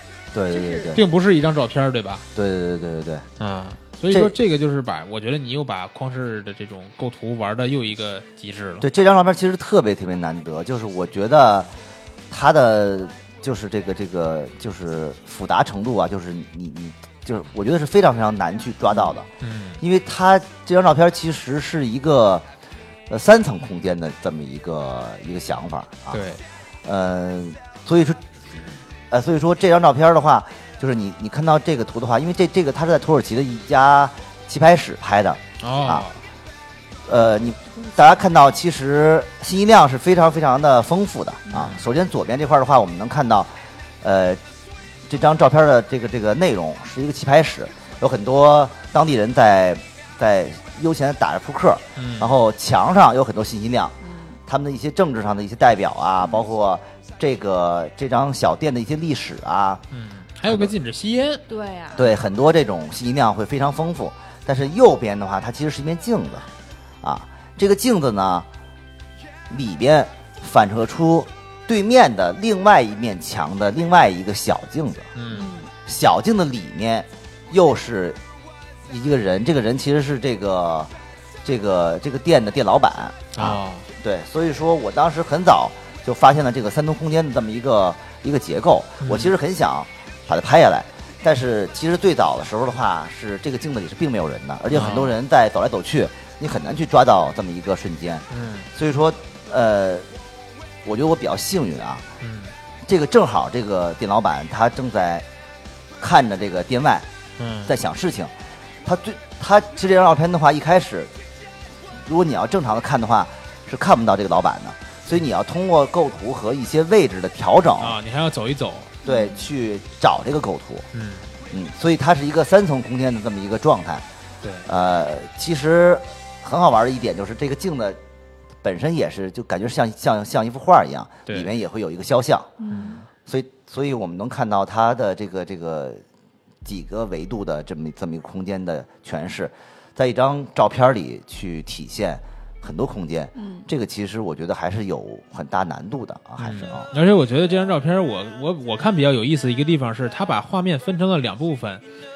对，对，对，对，并不是一张照片儿，对吧？对，对，对，对，对，啊、所以说这这个就是把，我觉得你又把框式的这种构图玩的又一个极致了。对，这张照片其实特别特别难得，就是我觉得它的就是这个这个就是复杂程度啊，就是你你就是我觉得是非常非常难去抓到的，嗯因为它这张照片其实是一个呃三层空间的这么一个一个想法啊，对，呃，所以说呃所以说这张照片的话，就是你你看到这个图的话，因为这这个它是在土耳其的一家棋牌室拍的，哦，呃，你大家看到，其实信息量是非常非常的丰富的啊。首先左边这块的话，我们能看到，呃，这张照片的这个这个内容是一个棋牌室，有很多当地人在在悠闲地打着扑克，嗯，然后墙上有很多信息量，他们的一些政治上的一些代表啊，包括这个这张小店的一些历史啊，嗯，还有个禁止吸烟，对啊呀、对，很多这种信息量会非常丰富。但是右边的话，它其实是一面镜子，啊，这个镜子呢，里边反射出对面的另外一面墙的另外一个小镜子，嗯小镜子里面又是一个人，这个人其实是这个这个这个店的店老板啊，哦，对，所以说我当时很早就发现了这个三重空间的这么一个一个结构，我其实很想把它拍下来，但是其实最早的时候的话，是这个镜子里是并没有人的，而且很多人在走来走去，你很难去抓到这么一个瞬间，嗯所以说，呃，我觉得我比较幸运啊，嗯这个正好这个店老板他正在看着这个店外，嗯，在想事情。他最他其实这张照片的话，一开始如果你要正常的看的话，是看不到这个老板的，所以你要通过构图和一些位置的调整，啊，你还要走一走，对，去找这个构图。嗯，嗯，所以它是一个三层空间的这么一个状态。嗯对，呃，其实很好玩的一点就是这个镜子本身也是，就感觉像像像一幅画一样，对里面也会有一个肖像。嗯，所以所以我们能看到它的这个这个几个维度的这么这么一个空间的诠释，在一张照片里去体现很多空间。嗯，这个其实我觉得还是有很大难度的啊，还是啊，而且我觉得这张照片我，我我看比较有意思的一个地方是，它把画面分成了两部分。